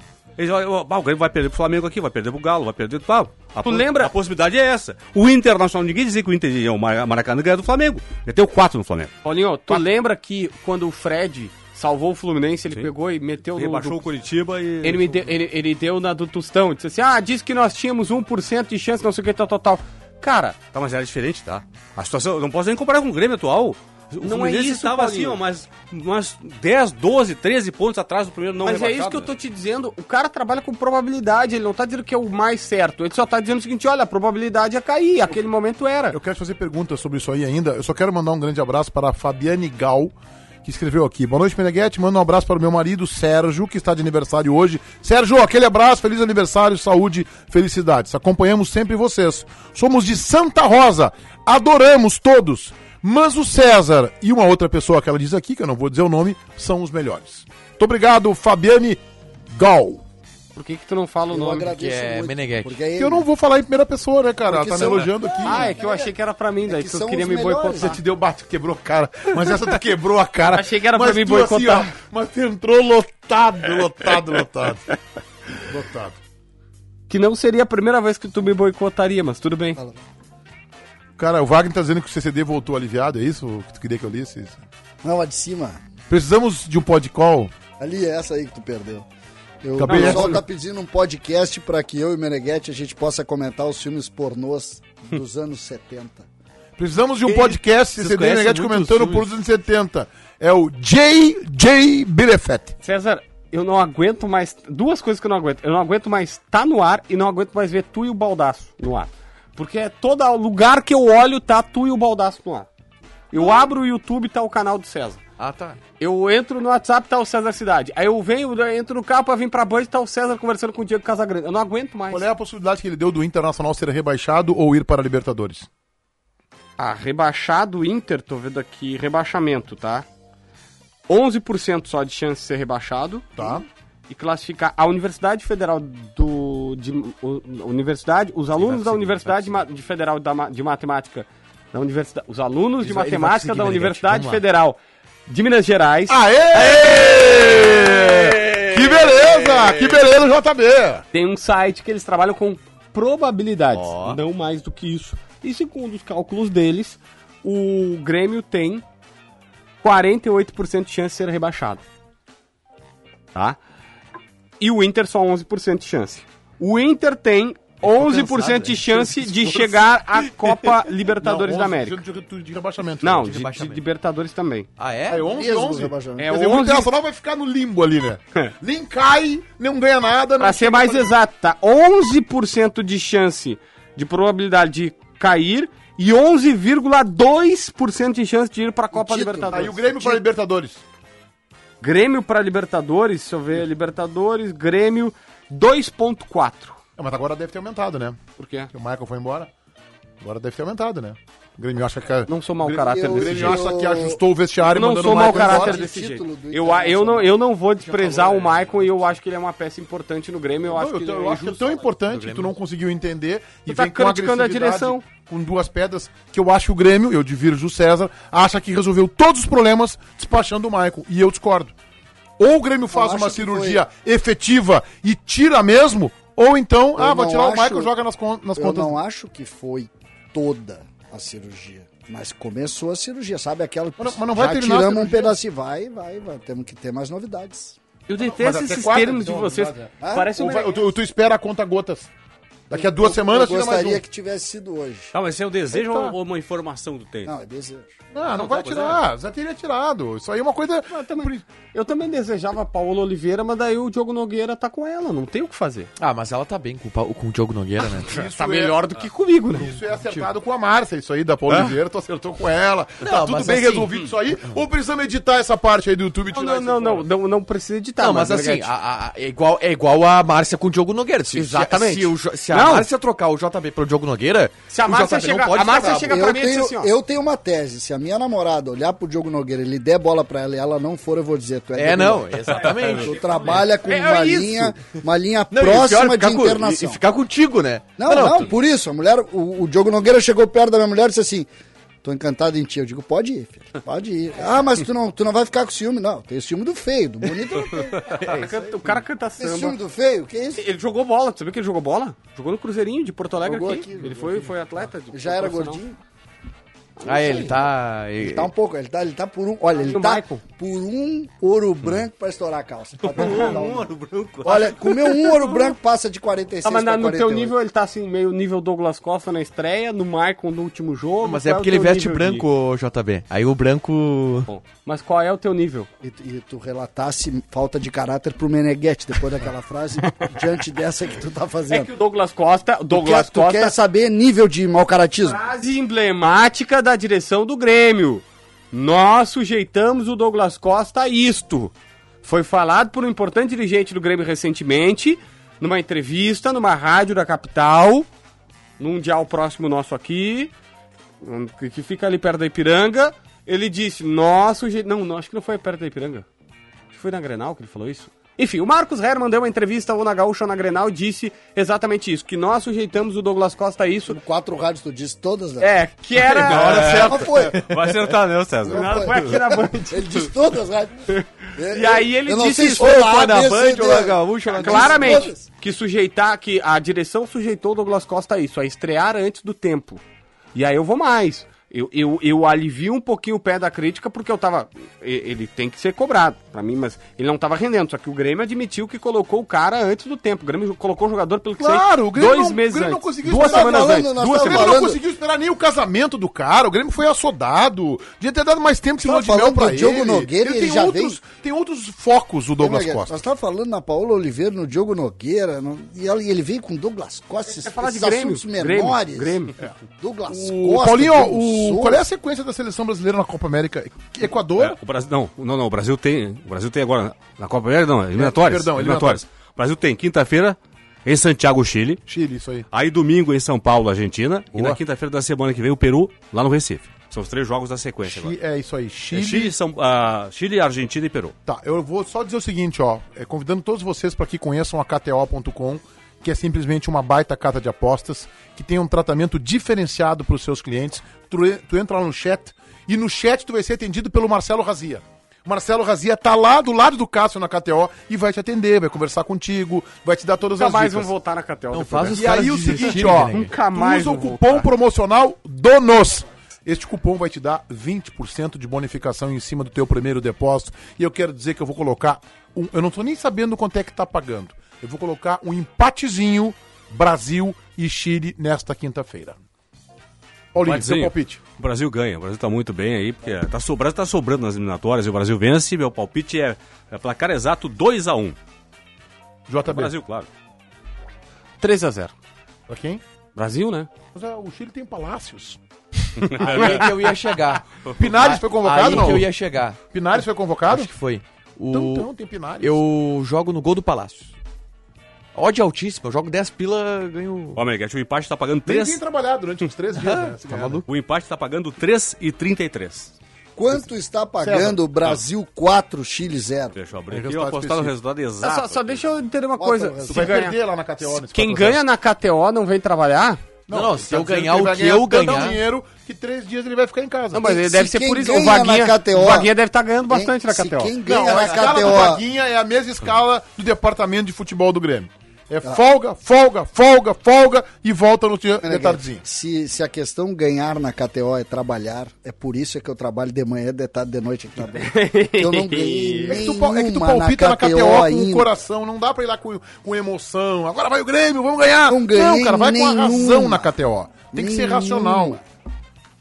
Eles olham, ó, ah, o Grêmio vai perder pro Flamengo aqui, vai perder pro Galo, vai perder pro tal. A Tu lembra? A possibilidade é essa. O Internacional, ninguém dizia que o Inter ia ao Mara- Maracanã ganhar do Flamengo. Meteu quatro no Flamengo. Paulinho, tu lembra que quando o Fred salvou o Fluminense, ele pegou e meteu no- Rebaixou o no. Curitiba e... Ele, me deu, ele, ele deu na do Tostão, disse assim: ah, disse que nós tínhamos 1% de chance, não sei o que, tal, tal, tal. Cara, Tá, mas era diferente, tá? A situação, eu não posso nem comparar com o Grêmio atual. O Não Fluminense é isso, estava assim, Paulinho. ó, mas, mas 10, 12, 13 pontos atrás do primeiro não mas é rebaixado, isso que eu tô né? te dizendo. O cara trabalha com probabilidade, ele não tá dizendo que é o mais certo. Ele só tá dizendo o seguinte: olha, a probabilidade é cair, aquele momento era. Eu quero te fazer perguntas sobre isso aí ainda. Eu só quero mandar um grande abraço para a Fabiane Gal, que escreveu aqui. Boa noite, Meneghetti. Manda um abraço para o meu marido, Sérgio, que está de aniversário hoje. Sérgio, aquele abraço, feliz aniversário, saúde, felicidades. Acompanhamos sempre vocês. Somos de Santa Rosa, adoramos todos. Mas o César e uma outra pessoa que ela diz aqui, que eu não vou dizer o nome, são os melhores. Muito obrigado, Fabiane Gal. Por que, que tu não fala o Eu nome? agradeço que é muito, Meneghetti. Porque aí Eu não vou falar em primeira pessoa, né, cara? Porque ela tá são- me elogiando aqui. Ah, é que eu achei que era pra mim, daí que tu são queria os me melhores. Você boicotar. te deu bate, quebrou a cara. Mas essa tu quebrou a cara. Achei que era mas pra me tu, assim, boicotar. ó, mas tu entrou lotado, lotado, lotado. Lotado. Que não seria a primeira vez que tu me boicotaria, mas tudo bem. Cara, o Wagner tá dizendo que o CCD voltou aliviado, é isso que tu queria que eu lisse? Não, a de cima. Precisamos de um podcast. Ali é essa aí que tu perdeu. Eu, o Acabei pessoal essa. tá pedindo um podcast pra que eu e o Meneghetti a gente possa comentar os filmes pornôs dos anos 70. Precisamos de um podcast vocês CCD conhecem Negativo muitos comentando por filmes. dos anos 70. É o J.J. Birefet. César, eu não aguento mais. Duas coisas que eu não aguento. Eu não aguento mais tá no ar e não aguento mais ver tu e o baldaço no ar. Porque é todo lugar que eu olho tá tu e o baldaço no ar. Eu abro o YouTube tá o canal do César. Ah, tá. Eu entro no WhatsApp tá o César Cidade. Aí eu venho, eu entro no carro pra vir pra Band tá o César conversando com o Diego Casagrande. Eu não aguento mais. Qual é a possibilidade que ele deu do Internacional ser rebaixado ou ir para a Libertadores? Ah, rebaixado Inter, tô vendo aqui rebaixamento, tá? 11% só de chance de ser rebaixado. Tá. e classificar a Universidade Federal do de, o- Universidade, os alunos da Universidade de Ma- de Federal da Ma- de Matemática da Universidade, os alunos de vai- ele vai matemática conseguir, da Meneghetti, Universidade vamos lá. Federal de Minas Gerais Aê! Que beleza! Que beleza, JB! tem um site que eles trabalham com probabilidades, não mais do que isso. E segundo os cálculos deles, o Grêmio tem 48% de chance de ser rebaixado. Tá? E o Inter só 11% de chance. O Inter tem 11% de chance de chegar à Copa Libertadores da América. De, de, de rebaixamento. Não, De- de, de rebaixamento. Libertadores também. Ah, É é? 11, Mesmo 11. rebaixamento. Quer É dizer, O 11. Internacional vai ficar no limbo ali, né? Nem cai, não ganha nada. Pra não ser mais exato, tá? 11% de chance de probabilidade de cair e 11,2% de chance de ir pra Copa Título. tá Aí o Libertadores. Grêmio para Libertadores. Grêmio pra Libertadores, deixa eu ver, Libertadores, Grêmio 2,4. É, mas agora deve ter aumentado, né? Por quê? Porque o Michael foi embora. Agora deve ter aumentado, né? O Grêmio acha que, a- Não sou mau caráter Eu- o desse Grêmio jeito. acha que ajustou o vestiário Eu não mandando sou o mau Michael caráter embora. desse Título é jeito. do Eu, a- eu, não, eu não vou desprezar falou, o Maicon e eu acho que ele é uma peça importante no Grêmio. Eu acho Não, eu, que te- ele eu acho que é injusto. tão importante que tu não conseguiu entender e né? tá vem com criticando a agressividade, direção. com duas pedras, que eu acho que o Grêmio, eu divirjo o César, acha que resolveu todos os problemas despachando o Maicon, e eu discordo. Ou o Grêmio faz acho uma que cirurgia efetiva e tira mesmo, ou então, ah, vou não tirar o acho- Maicon e joga nas, con- nas eu contas. não acho que foi toda a cirurgia. Mas começou a cirurgia, sabe? Aquela. Mas não- mas não vai já terminar a tiramos um cirurgia? pedacinho. Vai, vai, vai. Temos que ter mais novidades. Eu Mas detesto até esses quarta, termos de então, vocês. verdade. Parece Ou um. vai- ou tu, ou tu espera a conta gotas. Daqui a duas semanas eu tira mais um. gostaria que tivesse sido hoje. Tá, mas isso é um desejo ou- ou uma informação do tempo? Não, é desejo. Ah, não, vai tirar, já teria tirado. Isso aí é uma coisa... também, eu também desejava a Paola Oliveira, mas daí o Diogo Nogueira tá com ela, não tem o que fazer. Ah, mas ela tá bem com o, Pau- com o Diogo Nogueira, né? Isso Tá é- melhor do que comigo, né? Isso é Tipo. acertado com a Márcia, isso aí da Paula Oliveira, tu acertou com ela. tá tudo mas bem assim- resolvido isso aí? Ou precisamos editar essa parte aí do YouTube e Não, tirar não, isso não, fora? não, não, não precisa editar. Não, mas assim, a- a- a- é, igual, é igual a Márcia com o Diogo Nogueira. Se, se- Exatamente. Se, o Jo- se a Não. Márcia trocar o JB pelo Diogo Nogueira, Se a o Márcia JB não chegar- pode a Márcia ficar bravo. chega- pra eu, mim e tenho, diz assim, ó. eu tenho uma tese. Se a minha namorada olhar pro Diogo Nogueira e lhe der bola pra ela e ela não for, eu vou dizer, tu é É, não, Nogueira. exatamente. Tu trabalha com É uma, isso. linha, uma linha Não, e o pior é próxima ficar de com- internação. e- e ficar contigo, né? Não, não, tu- por isso. A mulher, o, o Diogo Nogueira chegou perto da minha mulher e disse assim: tô encantado em ti. Eu digo, pode ir, filho, pode ir. ah, mas tu não, tu não vai ficar com ciúme. Não, tem ciúme do feio, do bonito. eu não tenho. o cara canta Tem samba. ciúme do feio? Que isso? Ele jogou bola, tu sabia que ele jogou bola? Jogou no Cruzeirinho de Porto Alegre Jogou aqui. aqui, Ele jogou foi, foi atleta. de- Já era profissional. gordinho? Ah, ele tá... Ele tá um pouco, ele tá, ele tá por um. Olha, ele E o tá Michael? por um ouro branco pra estourar a calça. Pra tentar dar um ouro branco. Olha, comeu um ouro branco passa de 46 Tá, mas na- pra no teu 48. nível ele tá assim, meio nível Douglas Costa na estreia, no Maicon no último jogo. Mas Qual é o porque ele teu veste nível branco, ô, JB. Aí o branco... de- Bom, Mas qual é o teu nível? E, tu- e tu relatasse falta de caráter pro Meneghetti depois daquela frase, diante dessa que tu tá É fazendo. que o Douglas Costa, o Tu quer, Douglas tu Costa, quer saber nível de mau caratismo? frase emblemática da direção do Grêmio. Nós sujeitamos o Douglas Costa a isto. Foi falado por um importante dirigente do Grêmio recentemente, numa entrevista, numa rádio da capital, num mundial próximo nosso aqui, um, que que fica ali perto da Ipiranga. Ele disse, nós sujeitamos... Não, não, acho que não foi perto da Ipiranga. Acho que foi na Grenal que ele falou isso. Enfim, o Marcos Herman deu uma entrevista ou na Gaúcha ou na Grenal e disse exatamente isso, que nós sujeitamos o Douglas Costa a isso Quatro rádios tu disse todas, né? é, que era. Na hora certa. Não foi. Vai acertar, não, César. Não Foi aqui na Band. Ele disse todas, né? É. E aí ele disse isso, foi né? Ou A, foi na B, C, Band, D. né? ou na Gaúcha, ou na... Claramente, que sujeitar, que a direção sujeitou o Douglas Costa a isso, a estrear antes do tempo. E aí eu vou mais. Eu, eu, eu alivio um pouquinho o pé da crítica porque eu tava. e- Ele tem que ser cobrado, pra mim, mas ele não tava rendendo. Só que o Grêmio admitiu que colocou o cara antes do tempo. O Grêmio colocou o jogador pelo que Claro, sei, o Grêmio dois não- meses o Grêmio não antes. conseguiu duas esperar semanas falando antes. na Duas O sala. semanas. Grêmio não falando- conseguiu esperar nem o casamento do cara, o Grêmio foi assodado, devia ter dado mais tempo de Tá lua de mel falando pra do ele. Diogo Nogueira, ele tem, já outros, tem outros focos o Douglas Como é que é? Costa. Nós estávamos falando na Paola Oliveira, no Diogo Nogueira, no- e, ela- e ele veio com Douglas Costa, esses, quer falar de esses Grêmio, assuntos Grêmio, menores. Grêmio. É. Douglas O Costa. Paulinho, ó, Souza. o, qual é a sequência da seleção brasileira na Copa América? Equador? É, o Brasil, não, não, não, o Brasil tem. O Brasil tem agora. Na Copa América, não, eliminatórias. perdão, eliminatórias. O Brasil tem quinta-feira em Santiago, Chile. Chile, isso aí. Aí domingo em São Paulo, Argentina. E Boa. na quinta-feira da semana que vem, o Peru, lá no Recife. São os três jogos da sequência agora. Chi- é isso aí, É Chile. Chile, São, ah, Chile, Argentina e Peru. Tá, eu vou só dizer o seguinte, ó, é, convidando todos vocês para que conheçam a KTO.com, que é simplesmente uma baita casa de apostas, que tem um tratamento diferenciado para os seus clientes. Tu, e- tu entra lá no chat e no chat tu vai ser atendido pelo Marcelo Razia. Marcelo Razia tá lá do lado do Cássio na KTO e vai te atender, vai conversar contigo, vai te dar todas Nunca as Então mais um vão dicas. voltar na Catel. Não depois dessa. faz os E caras aí o desistirem, seguinte, ó, né, Nunca tu mais usa o eu vou cupom voltar. promocional DONOS. Este cupom vai te dar 20% de bonificação em cima do teu primeiro depósito. E eu quero dizer que eu vou colocar um, eu não tô nem sabendo quanto é que tá pagando. Eu vou colocar um empatezinho Brasil e Chile nesta quinta-feira. Paulinho, seu Empatezinho. palpite. um O Brasil ganha, o Brasil tá muito bem aí, porque tá, so- o Brasil tá sobrando nas eliminatórias e o Brasil vence. Meu palpite é, é placar exato 2x1. JB. Brasil, claro. 3 a 0 Pra quem? Brasil, né? Mas, ah, o Chile tem Palácios. Aí que eu ia chegar. Pinares foi convocado, Aí não? que eu ia chegar. Pinares foi convocado? Acho que foi. O... Então, então, tem Pinares. Eu jogo no gol do Palácio. Odd altíssima. Eu jogo 10 pila, ganho. Ó, Meneghete, o empate tá pagando Nem tem 3. trabalhado durante uns três dias, né? Se Tá ganhar, maluco? O empate tá pagando 3,33. Quanto está pagando o Brasil 4, Chile 0? Deixa eu abrir aqui, eu resultado apostar no específico. resultado É Tá, exato. só, só deixa eu entender uma Bota o coisa. resultado. Se Se vai ganhar. perder lá na KTO, nesse Quem 4 a 0. ganha na KTO não vem trabalhar? Não, não, ele se tá eu dizendo ganhar ele o vai que eu tanto ganhar- dinheiro que três dias ele vai ficar em casa. Não, mas ele Se deve ser quem por isso. ganha O Vaguinha, na KTO, o Vaguinha deve estar ganhando bastante na Se KTO. quem Não, ganha a na escala do KTO... Vaguinha é a mesma escala do departamento de futebol do Grêmio. É Tá. folga, folga, folga, folga e volta no dia- detalhezinho. Se, se a questão ganhar na KTO é trabalhar, é por isso é que eu trabalho de manhã, de tarde, de noite aqui na Band. Eu não ganhei É que, tu, nenhuma pal- é que tu palpita na KTO, com o ainda. coração, não dá pra ir lá com, com emoção. Agora vai o Grêmio, vamos ganhar. Não ganhei cara, vai com a razão nenhuma. na KTO. Tem que ser Nenhuma. racional.